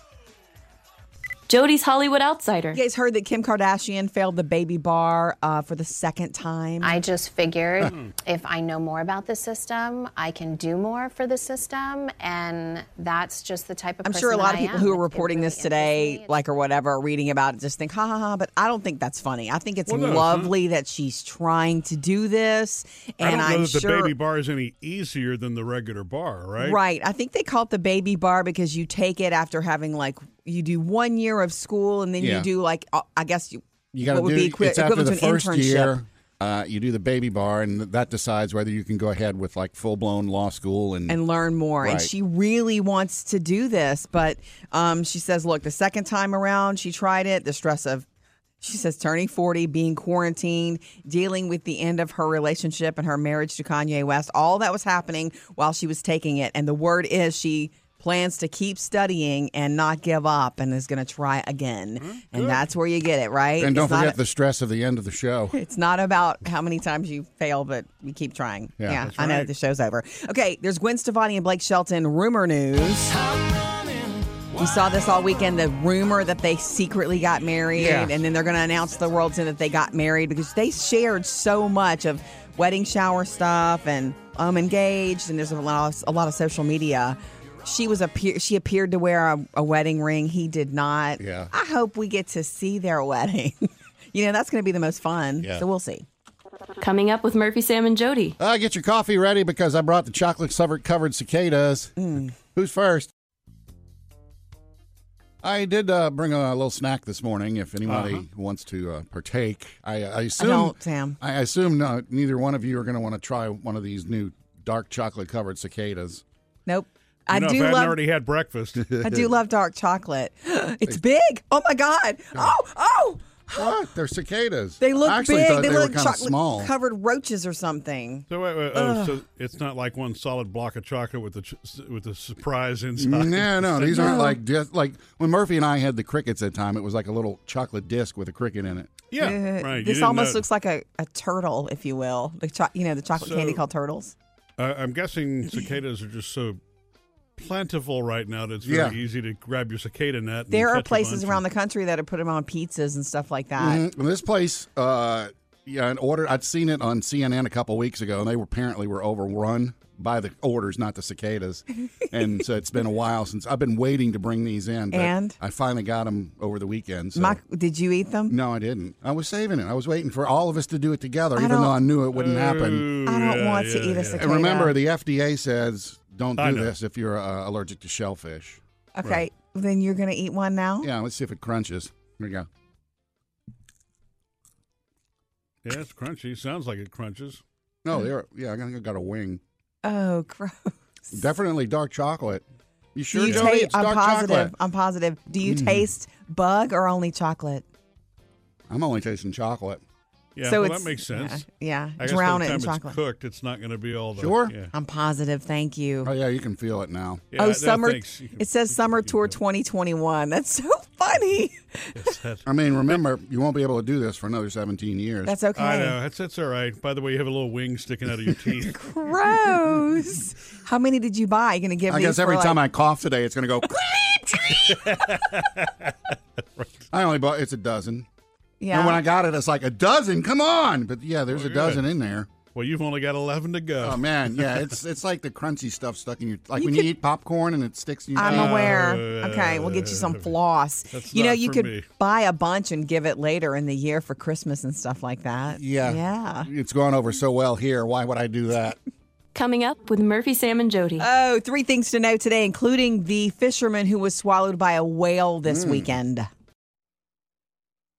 Jody's Hollywood Outsider. You guys heard that Kim Kardashian failed the baby bar uh, for the second time. I just figured if I know more about the system, I can do more for the system, and that's just the type of. I'm sure a person lot of that I people am. who It are reporting really this today, interests me. like or whatever, or reading about it, just think, ha ha ha. But I don't think that's funny. I think it's Well, no, it's lovely that she's trying to do this, I don't and know am that sure. the baby bar is any easier than the regular bar, right? Right. I think they call it the baby bar because you take it after having like you do one year of school and then Yeah. you do like uh, I guess you, You got what to would do be equi- it's after equivalent the to an first internship. year. Uh, you do the baby bar, and that decides whether you can go ahead with like full blown law school and, and learn more. And Mm-hmm. Right. she really wants to do this, but um, she says, look, the second time around, she tried it. The stress of, she says, turning 40, being quarantined, dealing with the end of her relationship and her marriage to Kanye West, all that was happening while she was taking it. And the word is she plans to keep studying and not give up and is going to try again. and that's where you get it, right? Mm-hmm. and don't It's not forget a- the stress of the end of the show. it's not about how many times you fail, but you keep trying. Yeah, Yeah, that's I know right. the show's over. Okay, there's Gwen Stefani and Blake Shelton rumor news. You saw this all weekend the rumor that they secretly got married, Yeah. and then they're going to announce to the world's end that they got married because they shared so much of wedding shower stuff and um engaged, and there's a lot of, a lot of social media. She was appear she appeared to wear a, a wedding ring. He did not. Yeah. I hope we get to see their wedding. you know that's going to be the most fun. Yeah. So we'll see. Coming up with Murphy, Sam, and Jody. Uh, get your coffee ready because I brought the chocolate covered covered cicadas. Mm. Who's first? I did uh, bring a little snack this morning. If anybody wants to uh, partake, I, I assume Uh-huh. don't, Sam. I assume uh, neither one of you are going to want to try one of these new dark chocolate covered cicadas. Nope. You I know, do if I hadn't love already had breakfast. I do love dark chocolate. It's big. Oh my god. Oh oh. What? They're cicadas. They look I actually big. Thought they, they, look were kind of chocolate small. covered roaches or something. So, wait, wait, oh, so it's not like one solid block of chocolate with the ch- with the surprise inside. No, no, these aren't like dis- like when Murphy and I had the crickets at time. It was like a little chocolate disc with a cricket in it. yeah, Uh, right. you This didn't almost know. looks like a, a turtle, if you will. The cho- you know the chocolate So- candy called turtles. Uh, I'm guessing cicadas are just so plentiful right now that it's very Yeah. easy to grab your cicada net. and There are catch a places bunch around and- the country that have put them on pizzas and stuff like that. Mhm. Well, This place, uh, yeah, an order. I'd seen it on CNN a couple weeks ago, and they were apparently were overrun by the orders, not the cicadas. and so it's been a while since I've been waiting to bring these in. But And? I finally got them over the weekend. So. My, did you eat them? no, I didn't. I was saving it. I was waiting for all of us to do it together, I even though don't- I knew it wouldn't happen. Ooh, I don't yeah, want to yeah, eat a yeah. cicada. And remember, the FDA says don't I do know. this if you're uh, allergic to shellfish. Okay, Right. then you're gonna eat one now. Yeah, let's see if it crunches. Here we go. Yeah, it's crunchy. Sounds like it crunches. Hmm. No, they're yeah. I think I got a wing. Oh, gross. Definitely dark chocolate. You Do sure? you Jody? ta- it's I'm dark positive. chocolate. Mm-hmm. I'm positive. Do you taste bug or only chocolate? I'm only tasting chocolate. Yeah, so well, it's, that makes sense. Yeah, I yeah. guess by drown the it time in it's chocolate. Oh, cooked, it's not going to be all the Sure. Yeah. I'm positive. Thank you. Oh yeah, you can feel it now. Yeah, oh, no, summer. thanks. You can- it says you can summer keep tour that. 2021. That's so funny. Yes, that's- I mean, remember, you won't be able to do this for another 17 years. That's okay. I know. That's, that's all right. By the way, you have a little wing sticking out of your teeth. Gross. How many did you buy? You gonna give? I these guess every for, time like, I cough today, it's gonna go. I only bought it's a dozen. yeah. And when I got it, it's like a dozen. Come on, but yeah, there's a dozen in there. well, you've only got 11 to go. Oh man, yeah, it's it's like the crunchy stuff stuck in your like You when could- you eat popcorn and it sticks in your. I'm teeth. aware. Okay, we'll get you some floss. Oh, That's you know, not you for could me. buy a bunch and give it later in the year for Christmas and stuff like that. Yeah. Yeah. It's gone over so well here. Why would I do that? Coming up with Murphy, Sam, and Jody. Oh, three things to know today, including the fisherman who was swallowed by a whale this Hmm. weekend.